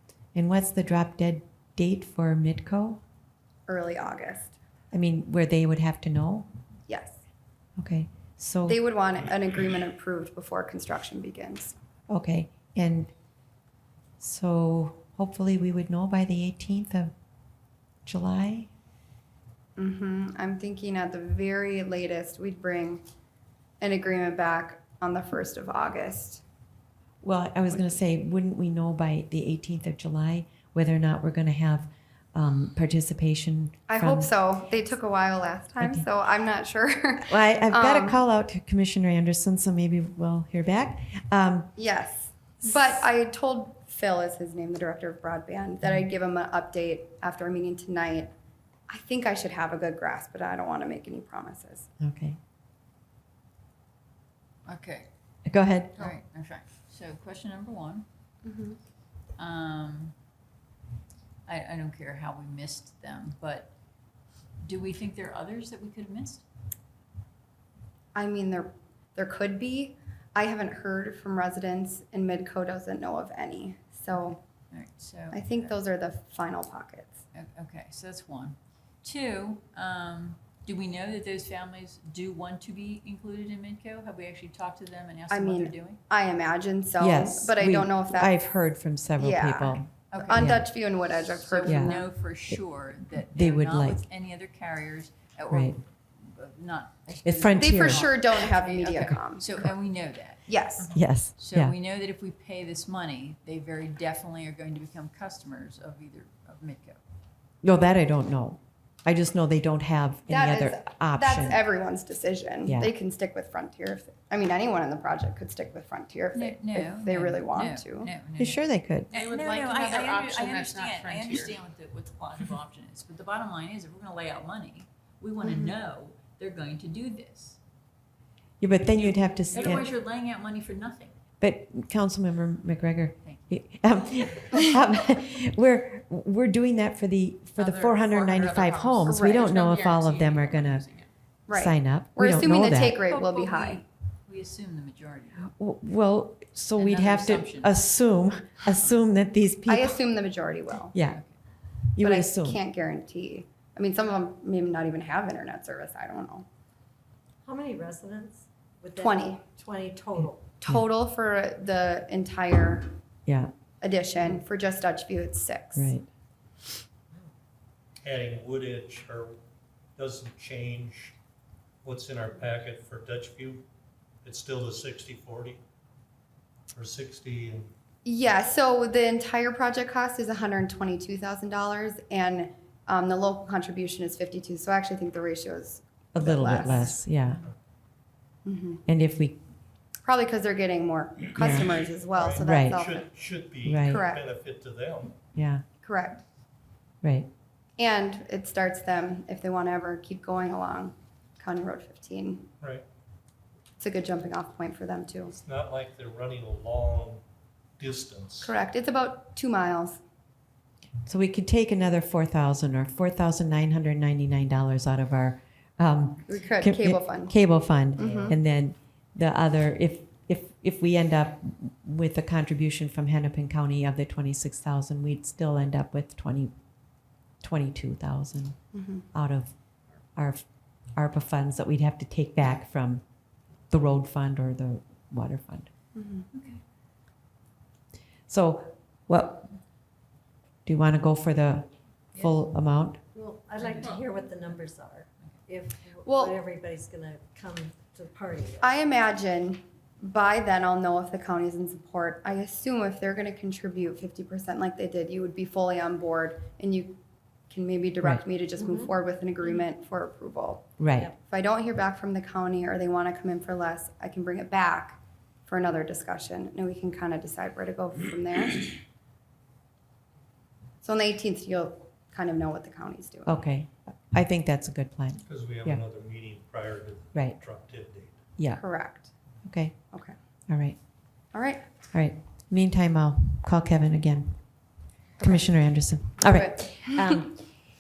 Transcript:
And what's the drop dead date for Midco? early August, I mean, where they would have to know? yes. Okay, so, They would want an agreement approved before construction begins. okay, and so hopefully we would know by the eighteenth of July? hmm I'm thinking at the very latest, we'd bring an agreement back on the first of August. Well, I was gonna say, wouldn't we know by the eighteenth of July whether or not we're gonna have, um, participation? I from- hope so. They took a while last time, Okay. so I'm not sure. Well, I, I've got a Um, call out to Commissioner Anderson, so maybe we'll hear back. Um, Yes. But I had told Phil is his name, the director of broadband, that I'd give him an update after our meeting tonight. I think I should have a good grasp, but I don't want to make any promises. okay, Okay, go ahead. Oh. all right, I'm sorry. So question number one, Mm-hmm. um, I, I don't care how we missed them, but do we think there are others that we could have missed? I mean, there, there could be. I haven't heard from residents and Midco doesn't know of any. So All right, so. I think those are the final pockets. o- Okay, so that's one. Two, um, do we know that those families do want to be included in Midco? Have we actually talked to them and asked I them what they're mean, doing? I imagine so. Yes. But I we- don't know if that's. I've heard from several Yeah. people. Okay. On Yeah. Dutch View and Wood Edge, I've So heard we Yeah. from know them. for sure that They they're would not with like- any other carriers uh, or Right. uh, not. It's Frontier. They for Here. sure don't have Okay, MediaCom. So, and we know that. Yes. Yes. So yeah. we know that if we pay this money, they very definitely are going to become customers of either of Midco. no, that I don't know. I just know they don't have any That other is- option. That's everyone's decision. Yeah. They can stick with Frontier. If, I mean, anyone in the project could stick with Frontier if, No, they, no, if they no, really want no, to. No, no, you sure they could? no. They would No, like no, I- I another under- option that's not I understand, I Frontier. understand what the, what the bottom of option is, but the bottom line is, if we're gonna lay out money, we wanna know they're going to do this. Yeah, but then you'd have to. s- Otherwise, you're laying out money for nothing. But Councilmember McGregor, Thank um, um, we're we're doing that for the for the Other 495 400 homes. We Right. don't There's know no if all of guarantee them are anyone going to using it. Right. sign up. We're we don't assuming know the that. take rate But- will be but we- high. We assume the majority. W- Well, so we'd Another have to assumption. assume, assume that these I people, assume the majority will. yeah, you but would I assume. can't guarantee. I mean, some of them may not even have internet service. I don't know. Hmm. How many residents? would that 20. be? Twenty total. Total for the entire Yeah, edition for just Dutch View, it's six. right. adding wood edge or doesn't change what's in our packet for Dutch View. It's still the sixty forty or sixty and Yeah, so the entire project cost is $122,000 and um, the local contribution is 52. So I actually think the ratio is A bit little bit less. less, yeah. Mhm. And if we, probably because they're getting more customers as well. So Right. that's all should, should be Right. a Correct. benefit to them. yeah, correct. right. And it starts them if they want to ever keep going along County Road 15. Right. It's a good jumping off point for them too. It's not like they're running a long distance. Correct. It's about two miles. So we could take another 4,000 or $4,999 out of our um, We could Ca- cable fund. Mm-hmm. cable fund. And then the other, if, if, if we end up with a contribution from Hennepin County of the 26,000, we'd still end up with 20, 22,000 Mhm. out of our ARPA funds that we'd have to take back from the road fund or the water fund. Okay. So what, do you want to go for the full amount? Well, I'd like to hear what the numbers are, if, Well- what everybody's gonna come to the party with. I imagine by then I'll know if the county's in support. I assume if they're going to contribute 50% like they did, you would be fully on board and you can maybe direct Right. me to just move forward with an agreement for approval. Right, Yep. If I don't hear back from the county or they want to come in for less, I can bring it back for another discussion and we can kind of decide where to go from there. So on the 18th, you'll kind of know what the county's doing. okay. I think that's a good plan, Because we have Yeah. another meeting prior to the right, drop dead date. yeah, Correct. okay, Okay. all right. All right. All right. Meantime, I'll call Kevin again. Commissioner Anderson. All Do right. Um,